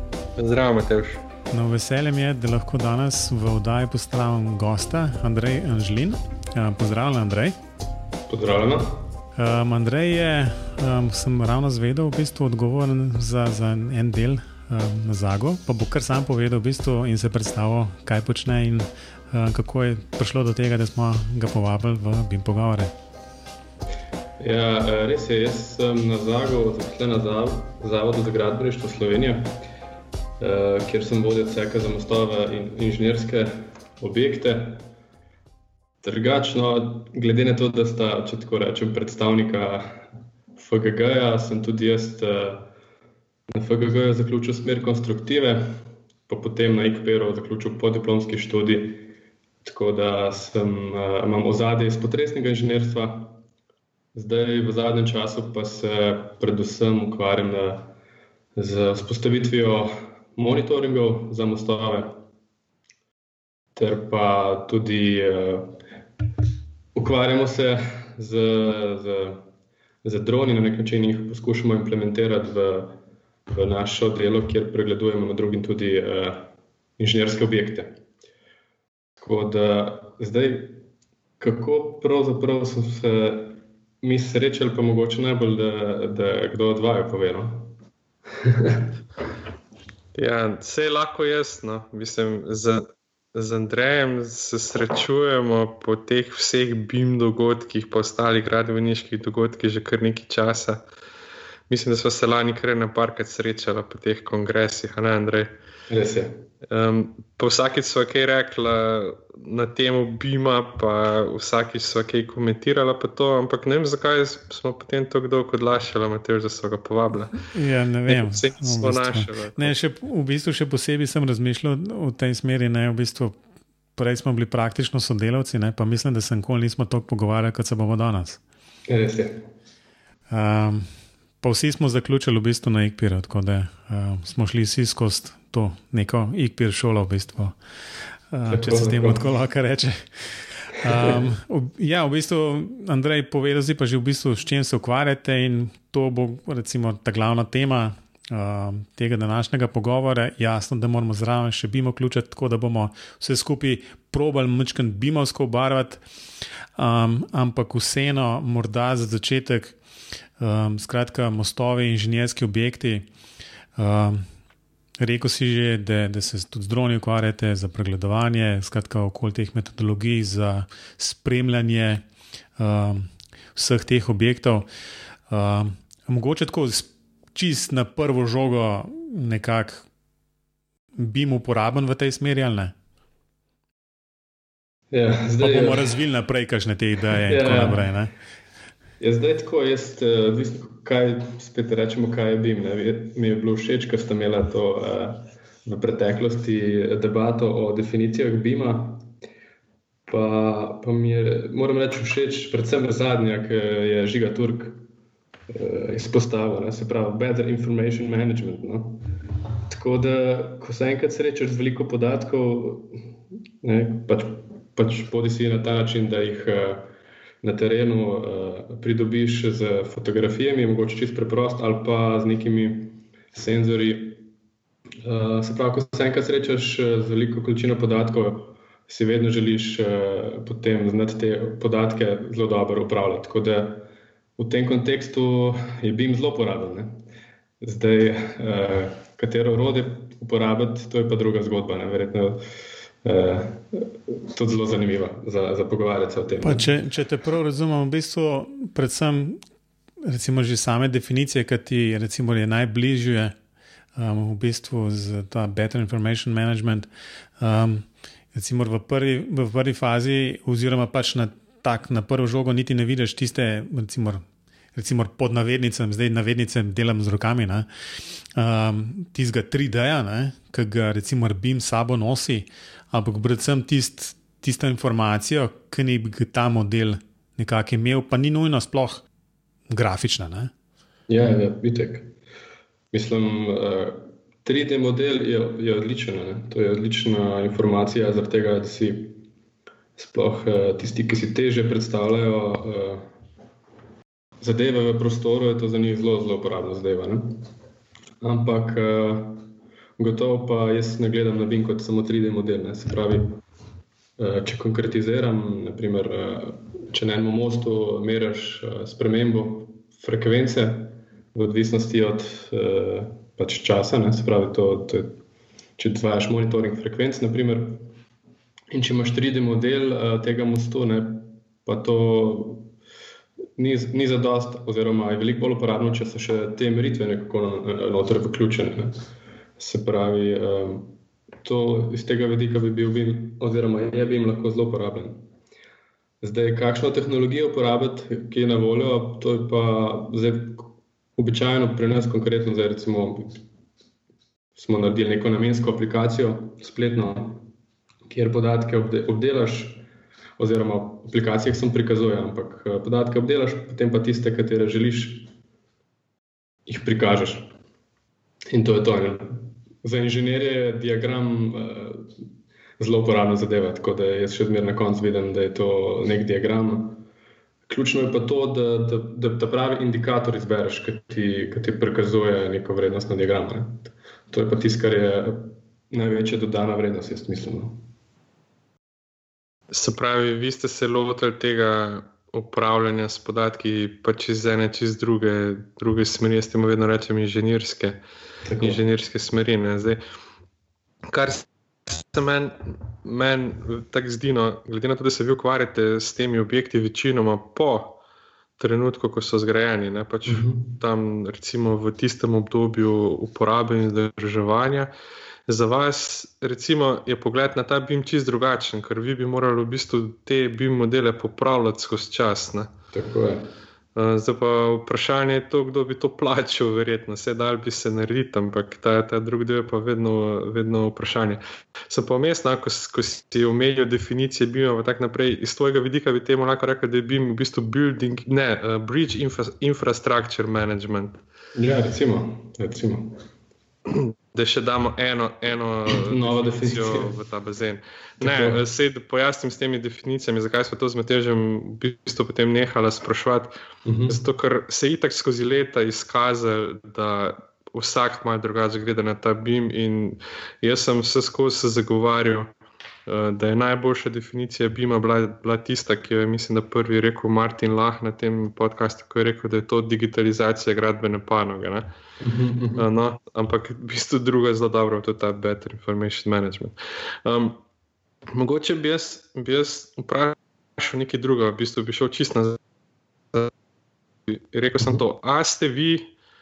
Zdravo, Matejš. No, veselje mi je, da lahko danes v oddaji pozdravim gosta, Andrej Anžlin. Pozdravljen, Andrej. Pozdravljeno. Um, Andrej je, um, sem ravno zvedel, v bistvu odgovoren za, za en del um, na Zago, pa bo kar sam povedal v bistvu in se predstavil, kaj počne in um, kako je prišlo do tega, da smo ga povabili v Bim Pogovore. Ja, eh, res je, jaz sem na Zago, zaposlen na Zavodu za gradbeništvo Slovenije, eh, kjer sem vodil ceka za mostove in inženirske objekte. Drugačno, glede na to, da sta, če tako rečem, predstavnika FGG-ja, sem tudi jaz eh, na FGG-ju zaključil smer konstruktive, pa potem na IKPR-u zaključil podiplomski študij. Tako da sem, imam ozadje iz potresnega inženirstva, Zdaj, v zadnjem času pa se predvsem ukvarjam na, z vzpostavitvijo monitoringov za mostove, ter pa tudi uh, ukvarjamo se z, z, z droni, na nek način jih poskušamo implementirati v, v našo delo, kjer pregledujemo med drugim tudi uh, inženirske objekte. Tako da zdaj, kako pravzaprav sem se mi srečali, pa mogoče najbolj, da, da kdo od vaju povedal. ja, vse je lahko jasno. Mislim, z, z Andrejem se srečujemo po teh vseh BIM dogodkih, po ostalih gradbeniških dogodkih, že kar nekaj časa. Mislim, da smo se lani kar na parkrat srečali po teh kongresih, ne Andrej? Res je. Um, po vsakič so kaj rekla na temo Bima, pa vsakič so kaj komentirala, to, ampak ne vem, zakaj smo potem tako dolgo odlašali, da so ga povabili. Ja, ne vem, vse smo našli. Ne, še, v bistvu še posebej sem razmišljal v tej smeri. Ne, v bistvu, prej smo bili praktično sodelavci, ne, pa mislim, da se nikoli nismo tako pogovarjali, kot se bomo danes. Res je. Um, pa vsi smo zaključili v bistvu na IKPR, tako da uh, smo šli vsi skozi to neko ikpir šolo, v bistvu, uh, če se temu tako lahko reče. Um, ja, v bistvu, Andrej, povedal si pa že, v bistvu, s čim se ukvarjate in to bo recimo ta glavna tema. Uh, tega današnjega pogovora, jasno, da moramo zraven še bimo vključiti, tako da bomo vse skupaj probali mečkati bimovsko obarvati, um, ampak vseeno, morda za začetek, um, skratka, mostovi, inženirski objekti, um, Rekl si že, da, da se tudi z droni ukvarjate za pregledovanje, skratka, okoli teh metodologij za spremljanje um, vseh teh objektov. Um, mogoče tako čist na prvo žogo nekako bi mu uporaben v tej smeri ali ne? Ja, zdaj, pa bomo razvili naprej, kakšne te ideje ja, tako naprej. Ne? Ja, zdaj tako, jaz, eh, odvisno, kaj spet rečemo, kaj je BIM. Ne? Mi je bilo všeč, ker ste imeli to uh, v preteklosti debato o definicijah BIM-a. Pa, pa mi je, moram reči, všeč, predvsem zadnja, ki je Žiga Turk uh, izpostavil, se pravi, Better Information Management. No? Tako da, ko se enkrat srečaš z veliko podatkov, ne, pač, pač podi si na ta način, da jih. Uh, na terenu uh, pridobiš z fotografijami, mogoče čisto preprost, ali pa z nekimi senzori. Uh, se pravi, ko se enkrat srečaš eh, z veliko količino podatkov, si vedno želiš uh, potem znati te podatke zelo dobro upravljati. Tako da v tem kontekstu je BIM zelo uporaben. Zdaj, uh, katero orodje uporabiti, to je pa druga zgodba. Ne? Verjetno eh, tudi zelo zanimivo za, za pogovarjati o tem. Pa, če, če te prav razumem, v bistvu, predvsem recimo, že same definicije, ki ti recimo, je najbližje um, v bistvu z ta Better Information Management. Um, recimo v prvi, v prvi fazi, oziroma pač na, tak, na prvo žogo, niti ne vidiš tiste. Recimo, Recimo pod navednicami, zdaj navednice delam z rokami, um, tistega 3D-ja, ki ga recimo BIM sabo nosi, ampak predvsem tist, tisto informacijo, ki ne bi ta model nekako imel, pa ni nujno sploh grafična. Ne? Ja, ja, vitek. Mislim, uh, eh, 3D model je, je odličen. Ne? To je odlična informacija, zaradi tega, da si sploh uh, tisti, ki si teže predstavljajo. Uh, zadeve v prostoru, je to za njih zelo, zelo uporabna zadeva. Ne? Ampak uh, gotovo pa jaz ne gledam na BIM kot samo 3D model. Ne? Se pravi, uh, če konkretiziram, naprimer, uh, če na enem mostu meriš uh, spremembo frekvence v odvisnosti od uh, pač časa, ne? se pravi, to, to če izvajaš monitoring frekvenc, naprimer, in če imaš 3D model uh, tega mostu, ne? pa to ni, ni za dost, oziroma je veliko bolj uporabno, če so še te meritve nekako noter vključene. Ne. Se pravi, to iz tega vidika bi bil, BIM, oziroma je bil lahko zelo uporabljen. Zdaj, kakšno tehnologijo uporabiti, ki je na voljo, to je pa zdaj običajno pri nas, konkretno, zdaj recimo, smo naredili neko namensko aplikacijo, spletno, kjer podatke obdelaš oziroma v aplikacijah sem prikazuje, ampak eh, podatke obdelaš, potem pa tiste, katere želiš, jih prikažeš. In to je to. Ne? Za inženirje je diagram uh, zelo uporabna zadeva, tako da jaz še zmeraj na koncu vidim, da je to nek diagram. Ključno je pa to, da, da, da, da pravi indikator izbereš, ki ti, ti prikazuje neko vrednost na diagramu. To je pa tisto, kar je največja dodana vrednost, jaz mislim. No. Se pravi, vi ste se lotili tega upravljanja s podatki, pa čez ene, čez druge, druge smeri, s tem vedno rečem inženirske, inženirske smeri. Zdaj, kar se meni men tako zdi, no, glede na to, da se vi ukvarjate s temi objekti, večinoma po trenutku, ko so zgrajeni, ne, pač uh mhm. -huh. tam recimo v tistem obdobju uporabe in zdrževanja za vas, recimo, je pogled na ta BIM čist drugačen, ker vi bi morali v bistvu te BIM modele popravljati skozi čas. Ne? Tako je. Uh, zdaj pa vprašanje je to, kdo bi to plačal, verjetno, vse dal bi se narediti, ampak ta, ta drugi del je pa vedno, vedno vprašanje. Se pa umestno, ko, ko si omenil definicije BIM, pa tako naprej, iz tvojega vidika bi temu lahko rekel, da je BIM v bistvu building, ne, uh, bridge infra, infrastructure management. Ja, recimo. recimo da še damo eno, eno novo definicijo v ta bazen. Ne, sej, pojasnim s temi definicijami, zakaj smo to z Matežem v bistvu potem nehali sprašovati. Uh mhm. -huh. Zato, ker se je itak skozi leta izkazalo, da vsak malo drugače gleda na ta BIM, in jaz sem vse skozi zagovarjal. Eh, da je najboljša definicija BIM-a bila, bila tista, ki jo je, mislim, da prvi rekel Martin Lah na tem podkastu, ko je rekel, da je to digitalizacija gradbene panoge. Uh, no, ampak v bistvu druga je zelo dobra, to je ta Better Information Management. Um, mogoče bi jaz, bi jaz vprašal nekaj drugega, v bistvu bi šel čist nazaj. Rekel sem to, a ste vi,